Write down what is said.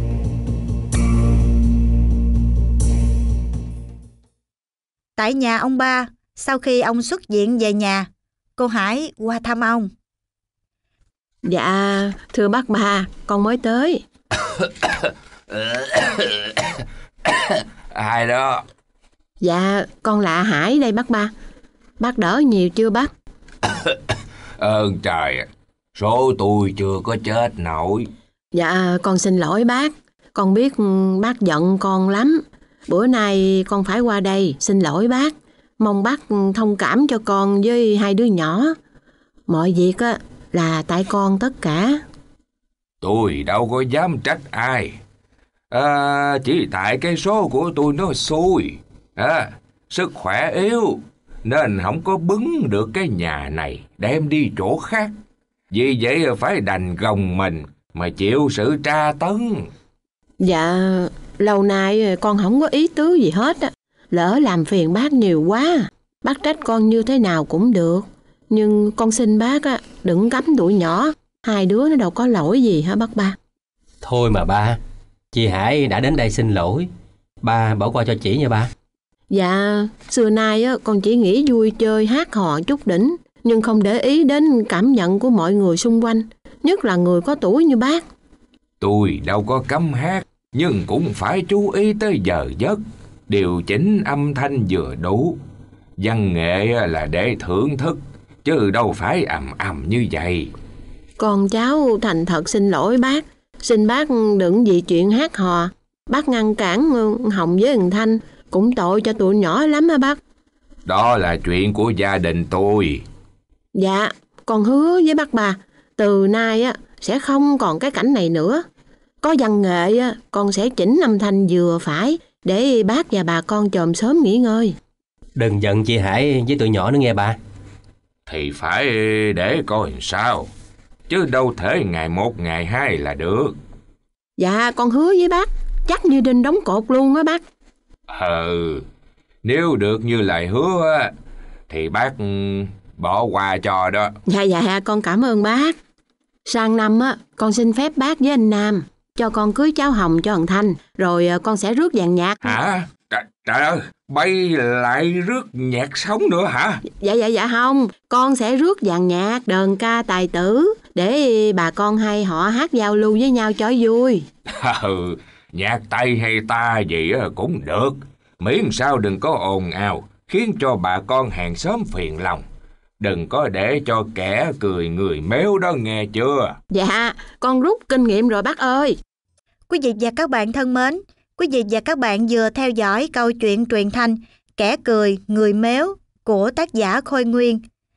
tại nhà ông ba, sau khi ông xuất viện về nhà, cô Hải qua thăm ông. Dạ, thưa bác ba, con mới tới. Ai đó? Dạ, con là Hải đây bác ba. Bác đỡ nhiều chưa bác? Ơn trời, số tôi chưa có chết nổi. Dạ, con xin lỗi bác. Con biết ừ, bác giận con lắm. Bữa nay con phải qua đây, xin lỗi bác. Mong bác ừ, thông cảm cho con với hai đứa nhỏ. Mọi việc á là tại con tất cả. Tôi đâu có dám trách ai. À, chỉ tại cái số của tôi nó xui. À, sức khỏe yếu. Nên không có bứng được cái nhà này đem đi chỗ khác. Vì vậy phải đành gồng mình mà chịu sự tra tấn. Dạ, lâu nay con không có ý tứ gì hết á. Lỡ làm phiền bác nhiều quá. Bác trách con như thế nào cũng được. Nhưng con xin bác á, đừng cấm tụi nhỏ. Hai đứa nó đâu có lỗi gì hả bác ba? Thôi mà ba, chị Hải đã đến đây xin lỗi. Ba bỏ qua cho chị nha ba. Dạ, xưa nay á, con chỉ nghĩ vui chơi hát hò chút đỉnh, nhưng không để ý đến cảm nhận của mọi người xung quanh, nhất là người có tuổi như bác. Tôi đâu có cấm hát, nhưng cũng phải chú ý tới giờ giấc, điều chỉnh âm thanh vừa đủ. Văn nghệ là để thưởng thức, chứ đâu phải ầm ầm như vậy. Con cháu thành thật xin lỗi bác, xin bác đừng vì chuyện hát hò. Bác ngăn cản Hồng với thằng Thanh, cũng tội cho tụi nhỏ lắm á bác. Đó là chuyện của gia đình tôi. Dạ, con hứa với bác bà, từ nay á sẽ không còn cái cảnh này nữa. Có văn nghệ á, con sẽ chỉnh âm thanh vừa phải để bác và bà con chòm sớm nghỉ ngơi. Đừng giận chị Hải với tụi nhỏ nữa nghe ba. Thì phải để coi sao. Chứ đâu thể ngày một ngày hai là được. Dạ, con hứa với bác, chắc như đinh đóng cột luôn á bác. Ừ, nếu được như lời hứa á, thì bác ừ, bỏ qua cho đó. Dạ dạ, con cảm ơn bác. Sang năm á, con xin phép bác với anh Nam cho con cưới cháu Hồng cho thằng Thanh, rồi à, con sẽ rước dàn nhạc. Hả? Trời, trời ơi, bay lại rước nhạc sống nữa hả? Dạ dạ dạ không, con sẽ rước dàn nhạc, đờn ca tài tử để bà con hay họ hát giao lưu với nhau cho vui. Ừ, nhạc Tây hay ta gì cũng được. Miễn sao đừng có ồn ào, khiến cho bà con hàng xóm phiền lòng. Đừng có để cho kẻ cười người méo đó nghe chưa? Dạ, con rút kinh nghiệm rồi bác ơi. Quý vị và các bạn thân mến, quý vị và các bạn vừa theo dõi câu chuyện truyền thanh Kẻ cười, người méo của tác giả Khôi Nguyên.